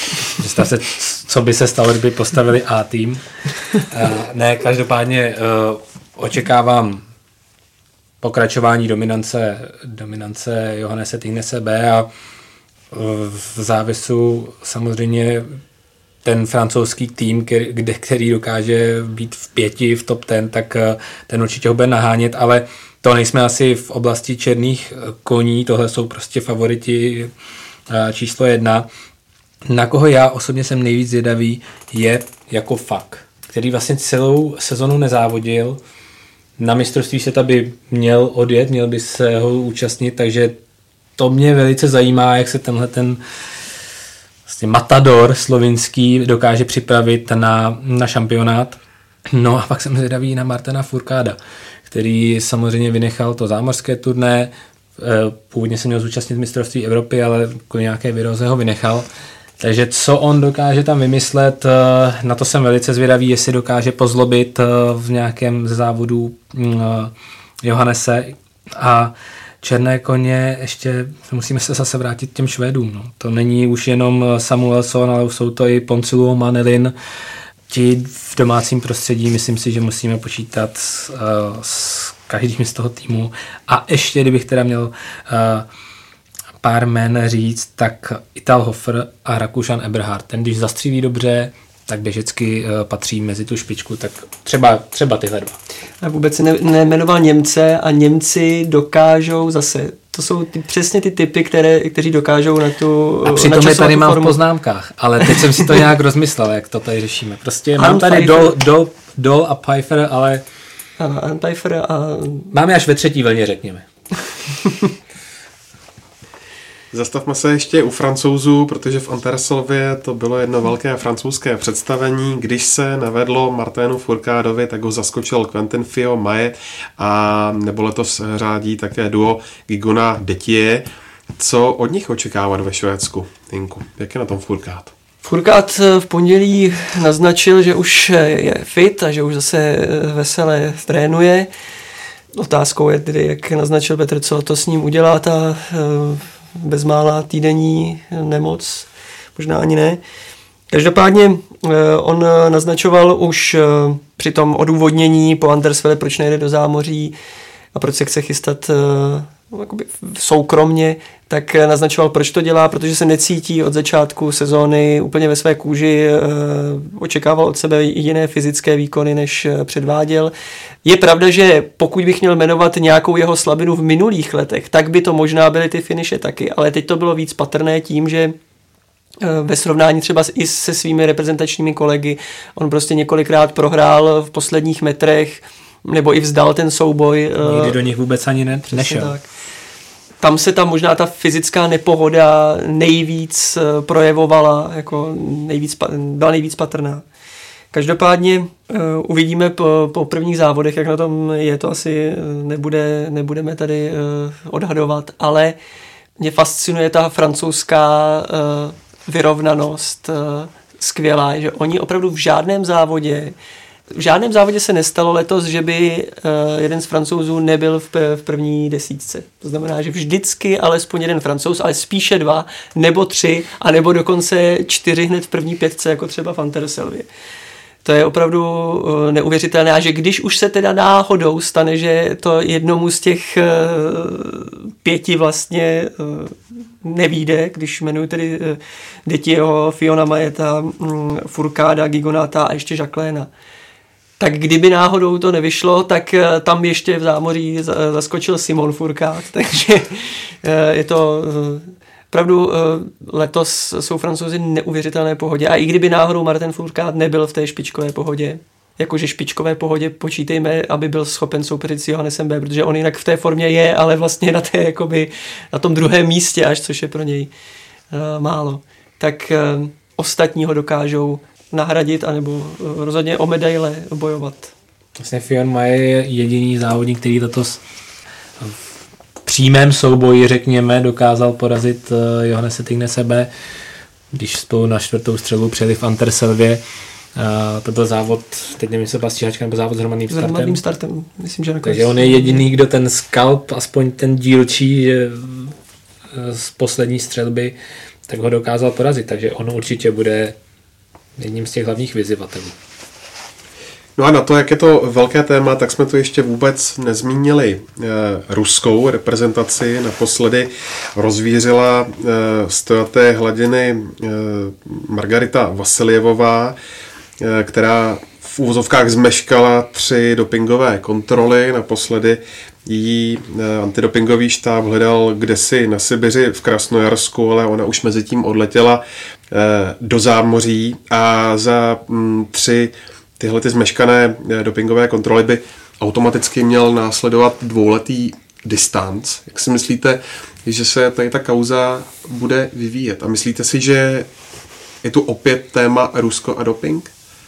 Představte, co by se stalo, kdyby postavili A tým. Eh, ne, každopádně eh, očekávám pokračování dominance, dominance Johannese Tignese B a v závisu samozřejmě ten francouzský tým, kde, který dokáže být v pěti, v top ten, tak eh, ten určitě ho bude nahánět, ale to nejsme asi v oblasti černých eh, koní, tohle jsou prostě favoriti číslo jedna. Na koho já osobně jsem nejvíc zvědavý, je jako fakt, který vlastně celou sezonu nezávodil, na mistrovství světa by měl odjet, měl by se ho účastnit, takže to mě velice zajímá, jak se tenhle ten vlastně matador slovinský dokáže připravit na, na šampionát. No a pak jsem zvědavý na Martina Furkáda, který samozřejmě vynechal to zámořské turné, eh, původně se měl zúčastnit mistrovství Evropy, ale kvůli nějaké viroze ho vynechal. Takže co on dokáže tam vymyslet, eh, na to jsem velice zvědavý, jestli dokáže pozlobit eh, v nějakém z závodů mm, eh, Johannese a černé koně, ještě musíme se zase vrátit k těm Švédům. No. To není už jenom Samuelson, ale jsou to i Poncilu, Manilin. Ti v domácím prostředí, myslím si, že musíme počítat s, s každým z toho týmu. A ještě, kdybych teda měl uh, pár jmen říct, tak Ital Hofer a Rakušan Eberhard. Ten, když zastřílí dobře, tak běžecky uh, patří mezi tu špičku, tak třeba, třeba tyhle dva. A vůbec si ne, nejmenoval Němce a Němci dokážou zase, to jsou ty, přesně ty typy, které, kteří dokážou na tu A přitom je tady mám formu. v poznámkách, ale teď jsem si to nějak rozmyslel, jak to tady řešíme. Prostě mám tady Dol, Dol, Dol a Pfeiffer, ale... Ano, Pfeiffer a... Máme až ve třetí vlně, řekněme. Zastavme se ještě u francouzů, protože v Antersolvě to bylo jedno velké francouzské představení. Když se navedlo Marténu Furkádovi, tak ho zaskočil Quentin Fio Maje a nebo letos řádí také duo Gigona Detie. Co od nich očekávat ve Švédsku, Tinku? Jak je na tom Furkád? Furkát v pondělí naznačil, že už je fit a že už zase veselé trénuje. Otázkou je tedy, jak naznačil Petr, co to s ním udělá ta bezmála týdenní nemoc, možná ani ne. Každopádně eh, on naznačoval už eh, při tom odůvodnění po Andersville, proč nejde do zámoří a proč se chce chystat eh, jakoby soukromně, tak naznačoval, proč to dělá, protože se necítí od začátku sezóny úplně ve své kůži, očekával od sebe jiné fyzické výkony, než předváděl. Je pravda, že pokud bych měl jmenovat nějakou jeho slabinu v minulých letech, tak by to možná byly ty finiše taky, ale teď to bylo víc patrné tím, že ve srovnání třeba i se svými reprezentačními kolegy, on prostě několikrát prohrál v posledních metrech, nebo i vzdal ten souboj. Nikdy do nich vůbec ani ne, nešel. Tak tam se tam možná ta fyzická nepohoda nejvíc eh, projevovala, jako nejvíc, byla nejvíc patrná. Každopádně uh, uvidíme po, po prvních závodech, jak na tom je, to asi eh, nebude, nebudeme tady uh, odhadovat, ale mě fascinuje ta francouzská uh, vyrovnanost skvělá, že oni opravdu v žádném závodě V žádném závodě se nestalo letos, že by uh, jeden z francouzů nebyl v, první desítce. To znamená, že vždycky alespoň jeden francouz, ale spíše dva, nebo tři, a nebo dokonce čtyři hned v první pětce, jako třeba v Anterselvě. To je opravdu uh, neuvěřitelné a že když už se teda náhodou stane, že to jednomu z těch uh, pěti vlastně nevíde, když jmenuji tedy Detieho, Fiona Majeta, um, Furkáda, Gigonata a ještě Jacqueline tak kdyby náhodou to nevyšlo, tak tam ještě v zámoří zaskočil Simon Furkát, takže je to Opravdu letos jsou francouzi neuvěřitelné pohodě a i kdyby náhodou Martin Furkát nebyl v té špičkové pohodě, jakože špičkové pohodě počítejme, aby byl schopen soupeřit s Johannesem B, protože on jinak v té formě je, ale vlastně na, té, jakoby, na tom druhém místě až, což je pro něj uh, málo. Tak uh, ostatní ho dokážou nahradit, anebo uh, rozhodně o medaile bojovat. Vlastně Fion Maje je jediný závodník, který tato v přímém souboji, řekněme, dokázal porazit Johannese Tigne sebe, když spolu na čtvrtou střelu přijeli v Anterselvě Uh, to byl závod, teď nevím, jestli byla stíhačka nebo závod s hromadným startem. S hromadným startem, myslím, že nakonec. Takže on je jediný, kdo ten skalp, aspoň ten dílčí že z poslední střelby, tak ho dokázal porazit. Takže on určitě bude jedním z těch hlavních vyzývatelů. No a na to, jak je to velké téma, tak jsme tu ještě vůbec nezmínili e, ruskou reprezentaci. Naposledy rozvířila stojaté hladiny e, Margarita Vasiljevová, Eh, která v úvozovkách zmeškala tři dopingové kontroly. Naposledy jí eh, antidopingový štáb hledal kdesi na Sibiři v Krasnojarsku, ale ona už mezi tím odletěla eh, do zámoří a za mm, tři tyhle ty zmeškané dopingové kontroly by automaticky měl následovat dvouletý distanc. Jak si myslíte, že se tady ta kauza bude vyvíjet? A myslíte si, že je tu opět téma Rusko a doping?